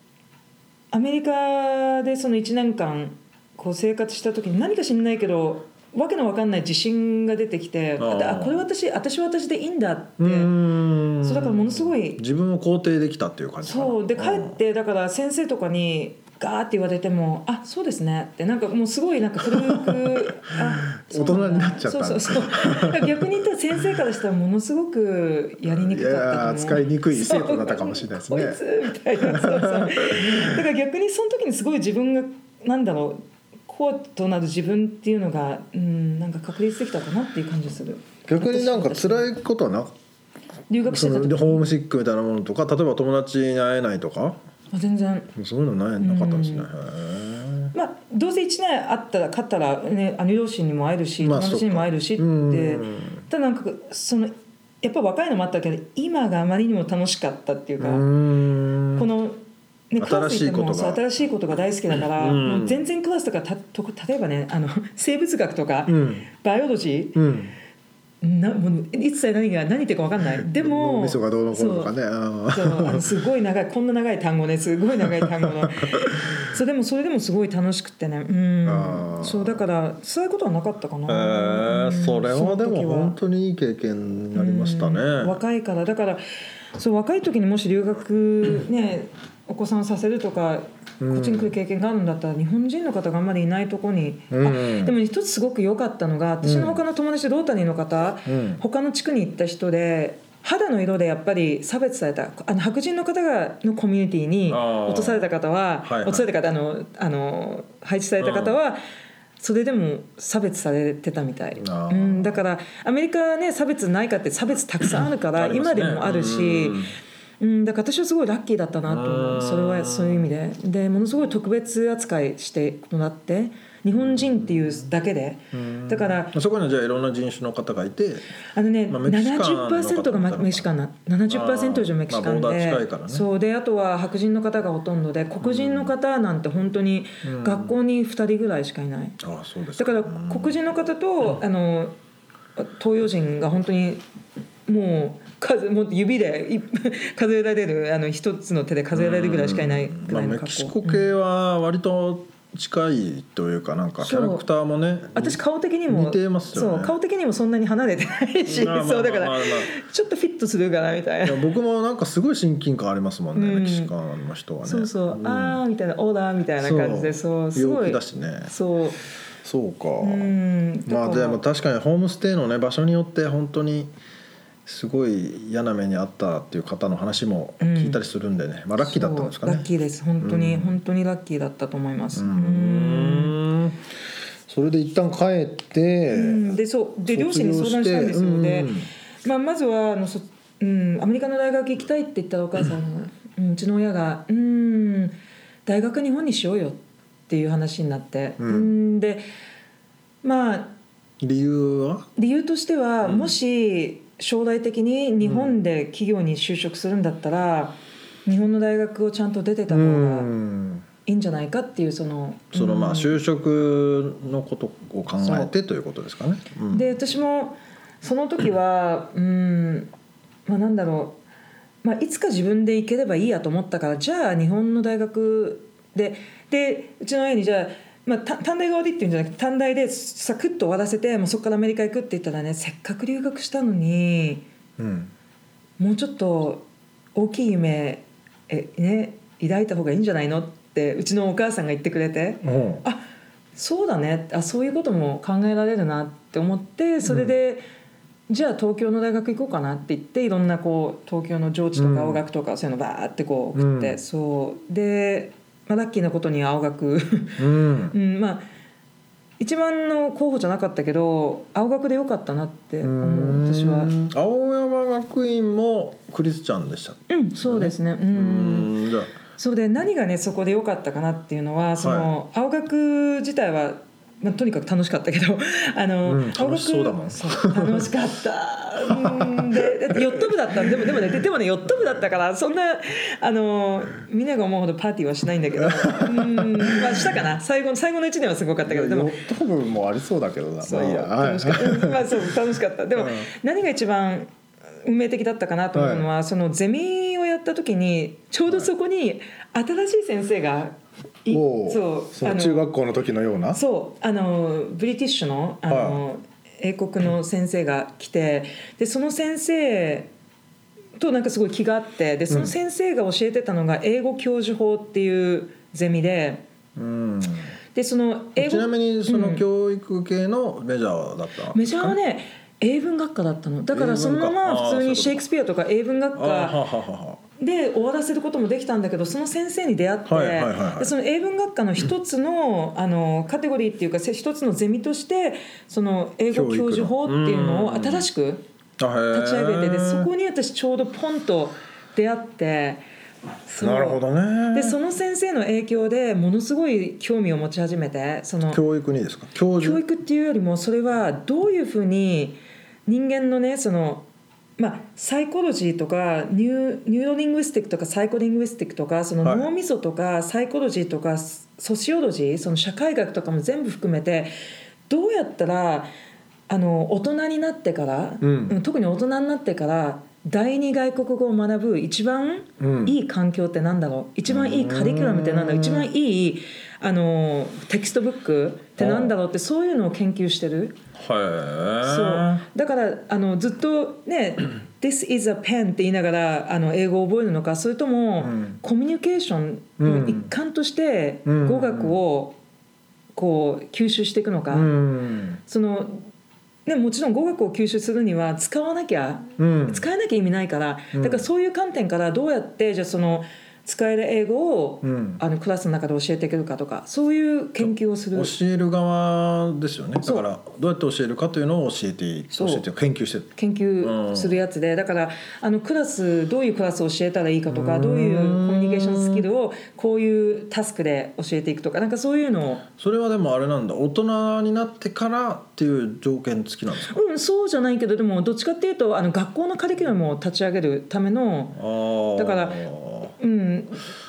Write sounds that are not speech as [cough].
アメリカでその1年間こう生活した時に何か知んないけどわけのわかんない自信が出てきてあーあこれ私私は私でいいんだってうんそうだからものすごい自分を肯定できたっていう感じかなそうで帰ってだから先生とかにガーって言われても「あそうですね」ってなんかもうすごいなんか [laughs] 古くあそうだ大人になっちゃったんだそうそうそう逆に言ったら先生からしたらものすごくやりにくかったと思ういやー使いにくい生徒だったかもしれないですね [laughs] そうこいつみたいなそうそうだから逆にその時にすごい自分がなんだろうこうとなる自分っていうのが、うん、なんか確立できたかなっていう感じする逆になんか辛いことはな留学してそたの時ホームシックみたいなものとか例えば友達に会えないとかあ全然そういうのないなかったんですね、へまあ、どうせ1年あったら勝ったら、ね、あの両親にも会えるしまあ友達にも会えるしって、そっかうんただなんかそのやっぱ若いのもあったけど今があまりにも楽しかったっていうえうか、ーんこの、ね、クラス新し行ってもいことがそう新しいことが大好きだから、うんもう全然クラスとかたと例えばねあの生物学とか、うんバイオロジー、うんなもう一切何が何言ってるか分かんない。でも脳みそがどうのこうのとかねそうあーそうあのすごい長いこんな長い単語ねすごい長い単語 [laughs] のそうでもそれでもすごい楽しくってねうんあーそうだから辛いことはなかったかな、へえうんそれはでも本当にいい経験になりましたね。うん若いからだからそう若い時にもし留学ねお子さんをさせるとかうこんっちに来る経験があるんだったら日本人の方があんまりいないとこに、うんあでも一つすごく良かったのが私の他の友達ロータリーの方、うん他の地区に行った人で肌の色でやっぱり差別されたあの白人の方がのコミュニティにあー落とされた方は、はいはい落とされた方あのあの配置された方は、それでも差別されてたみたい、あーうん、だからアメリカはね差別ないかって差別たくさんあるから、あります今ねでもあるしうん。うん、だから私はすごいラッキーだったなと思ううんそれはそういう意味ででものすごい特別扱いしてもらって日本人っていうだけでだからそこにはじゃあいろんな人種の方がいて、あのね、まあメキシカンの方70%がまだったのかメキシカンな70%以上メキシカンで、あーまあボーダー近いからねそうであとは白人の方がほとんどで黒人の方なんて本当に学校に2人ぐらいしかいない、ああそうですだから黒人の方と、あの東洋人が本当にもう数もう指でい [laughs] 数えられるあの一つの手で数えられるぐらいしかいないぐまらあ、いのメ格キシ好、コ系は割と近いというかなんかキャラクターもね。私顔的にも似てますよねそう顔的にもそんなに離れてないし、まあまあまあまあ [laughs] そうだから、まあちょっとフィットするかなみたいな。いや僕もなんかすごい親近感ありますもんね、うんメキシカンの人はね。そうそう、んああみたいなオーダーみたいな感じでそうすご陽い気だしね。そうそうか。うんまあだかでらも確かにホームステイのね場所によって本当にすごい嫌な目にあったっていう方の話も聞いたりするんでね、まあラッキーだったんですかそねうラッ。キーです本当に、うん本当にラッキーだったと思いますううんんそれで一旦帰って、うんでそうで両親に相談したんですよ、卒業してでうんうん、まあ、まずはあのそ、うん、アメリカの大学行きたいって言ったらお母さんが、うん、うちの親が「うん大学日本にしようよ」っていう話になって、うんうん、でまあ理由は理由としては、うんもし将来的に日本で企業に就職するんだったら、日本の大学をちゃんと出てたう方がんいいんじゃないかっていうそのそのまあうん就職のことを考えてということですかね。うんで私もその時はうんまあなんだろう、まあ、いつか自分で行ければいいやと思ったからじゃあ日本の大学ででうちの親にじゃあ、まあ、た短大が悪いっていうんじゃなくて短大でサクッと終わらせてもうそこからアメリカ行くって言ったらねせっかく留学したのに。うんもうちょっと大きい夢え、ね、抱いた方がいいんじゃないのってうちのお母さんが言ってくれてうんあそうだねあそういうことも考えられるなって思ってそれで、じゃあ東京の大学行こうかなって言っていろんなこう東京の上智とうんか青学とかそういうのバーってこう送って、うんそうで、まあ、ラッキーなことに青学 [laughs] うんうんまあ一番の候補じゃなかったけど青学でよかったなって思う私は。うん青山学院もクリスチャンでしたっけうん、そうですね。う。うんんじゃあそうで何がねそこで良かったかなっていうのはその、青学自体は、まあ、とにかく楽しかったけど [laughs] あの、うん青楽しそうだもんそう楽しかったうんでだってヨット部だったんでもでもねででもねヨット部だったからそんなあのみんなが思うほどパーティーはしないんだけどうんまあしたかな最後の最後の1年はすごかったけどでもヨット部もありそうだけどな。そうまあいいやはい楽しか [laughs] った、まあそう楽しかったでも、うん何が一番運命的だったかなと思うのは、そのゼミをやった時にちょうどそこに新しい先生がいおうそうそのあの中学校の時のような。そうあのブリティッシュのあの、英国の先生が来てでその先生となんかすごい気があってでその先生が教えてたのが英語教授法っていうゼミでうんでその英語ちなみにそうんの教育系のメジャーだった、メジャーはね英文学科だったのだからそのま英文まか普通あにーシそうェいうことかイクスピアとか英文学あはは科ははで終わらせることもできたんだけどその先生に出会って、はいはいはいはいでその英文学科の一つの,、あのカテゴリーっていうかせ一つのゼミとしてその英語教授法っていうのを教育のうん新しくあへえ立ち上げてでそこに私ちょうどポンと出会ってそのなるほどねでその先生の影響でものすごい興味を持ち始めてその教育にですか教授教育っていうよりもそれはどういうふうに人間のねそのまあ、サイコロジーとかニューニューロリングイスティックとかサイコリングイスティックとかそのはい脳みそとかサイコロジーとかソソシオロジーその社会学とかも全部含めてどうやったらあの大人になってから、うんうん特に大人になってから第二外国語を学ぶ一番うんいい環境ってなんだろう、一番いいカリキュラムってなんだろううん一番いいあのテキストブックってなんだろうってそういうのを研究してる。そはうだからあのずっとね「This is a pen」って言いながらあの英語を覚えるのかそれとも、うんコミュニケーションの一環としてうん語学をこう吸収していくのか、うんそのね、もちろん語学を吸収するには使わなきゃうん使えなきゃ意味ないから、うんだからそういう観点からどうやってじゃあその使える英語を、うんあのクラスの中で教えていけるかとかそういう研究をする教える側ですよねだそうからどうやって教えるかというのを教えてそ教うえて研究してる研究するやつでだからあのクラスどういうクラスを教えたらいいかとかうんどういうコミュニケーションスキルをこういうタスクで教えていくとかなんかそういうのを、それはでもあれなんだ大人になってからっていう条件付きなんですかうん、そうじゃないけどでもどっちかっていうとあの学校のカリキュラムを立ち上げるための、あーだからいうん、